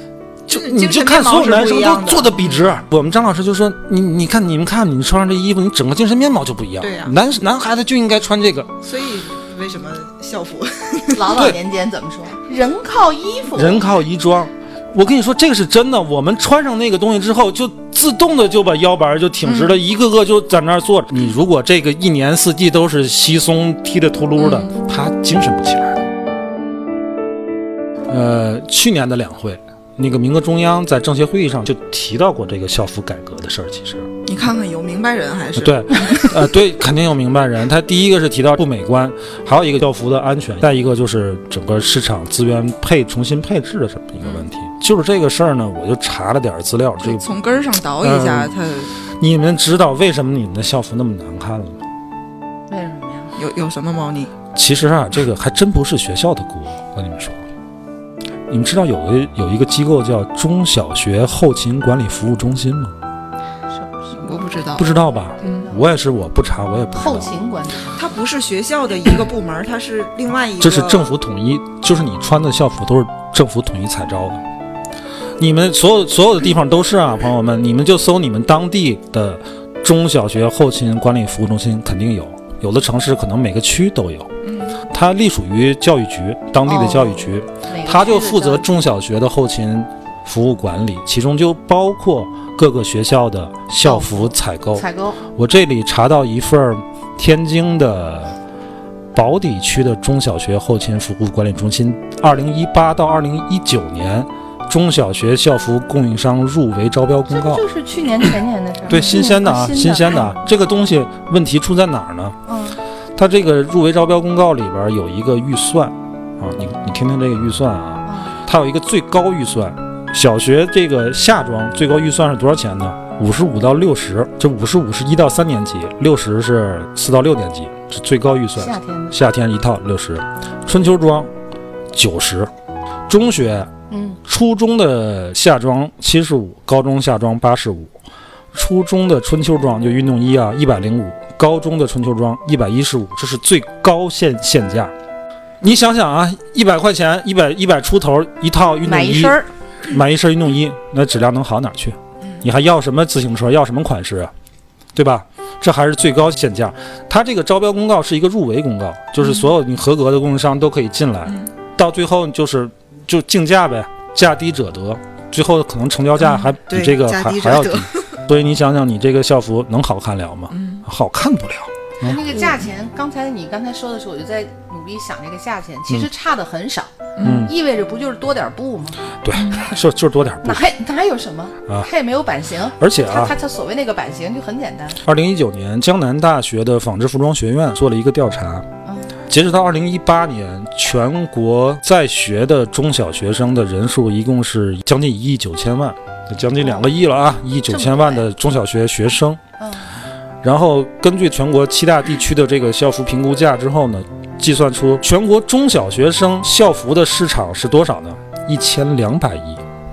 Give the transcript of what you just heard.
就精你就神看面貌所有是男不生一都样的做的笔直。我们张老师就说：“你你看你们看你穿上这衣服，你整个精神面貌就不一样。对呀男男孩子就应该穿这个，所以为什么校服？ 老老年间怎么说？人靠衣服，人靠衣装。”我跟你说，这个是真的。我们穿上那个东西之后，就自动的就把腰板儿就挺直了，一个个就在那儿坐着。嗯你如果这个一年四季都是稀松踢着秃噜的，他精神不起来。呃，去年的两会，那个民革中央在政协会议上就提到过这个校服改革的事儿，其实。你看看有明白人还是？对，呃，对，肯定有明白人。他第一个是提到不美观，还有一个校服的安全，再一个就是整个市场资源配重新配置的这么一个问题。就是这个事儿呢，我就查了点儿资料。这就个，从根儿上倒一下，嗯它你们知道为什么你们的校服那么难看了吗？为什么呀？有有什么猫腻？其实啊，这个还真不是学校的锅。我跟你们说，你们知道有个有一个机构叫中小学后勤管理服务中心吗？什么什我么不知道不。知道吧？嗯，我也是，我不查，我也不知道。后勤管理？它不是学校的一个部门儿，它是另外一个。这是政府统一，就是你穿的校服都是政府统一采招的。你们所有所有的地方都是啊，朋友们，你们就搜你们当地的中小学后勤管理服务中心，肯定有。有的城市可能每个区都有，它隶属于教育局，当地的教育局，每个它就区的负责教中小学的后勤服务管理，其中就包括各个学校的校服采购。采购我这里查到一份儿天津的宝坻区的中小学后勤服务管理中心，二零一八到二零一九年中小学校服供应商入围招标公这不告。就是去年前年的事儿吗。对，新鲜的啊，嗯新鲜的。 啊，这个东西问题出在哪儿呢？嗯，它这个入围招标公告里边儿有一个预算啊，你你听听这个预算啊，嗯它有一个最高预算，小学这个夏装最高预算是多少钱呢？五十五到六十，这五十五是一到三年级，六十是四到六年级，是最高预算。夏天的，夏天一套六十，春秋装九十，中学、嗯，初中的夏装七十五，高中夏装八十五，初中的春秋装就运动衣啊一百零五，高中的春秋装一百一十五，这是最高限限价。你想想啊，一百块钱，一百一百出头一套运动嗯买一衣身，儿，买一身运动衣，那质量能好哪儿去？嗯你还要什么自行车？要什么款式啊？对吧？这还是最高限价。它这个招标公告是一个入围公告，就是所有你合格的供应商都可以进来，嗯到最后就是就竞价呗，价低者得。最后可能成交价还比嗯对这个价还、低还要低者得，所以你想想，你这个校服能好看了吗？嗯，好看不了。嗯那个价钱，刚才你刚才说的时候，我就在努力想这个价钱，其实差的很少，嗯，意味着不就是多点儿布吗？对，嗯就就是多点布哪。还哪有什么啊？它也没有版型，而且它啊它，它所谓那个版型就很简单，二零一九年，江南大学的纺织服装学院做了一个调查嗯，截止到二零一八年，全国在学的中小学生的人数一共是将近一亿九千万，将近两个亿了啊，一亿九千万的中小学学生。嗯，然后根据全国七大地区的这个校服评估价之后呢，计算出全国中小学生校服的市场是多少呢？一千两百亿，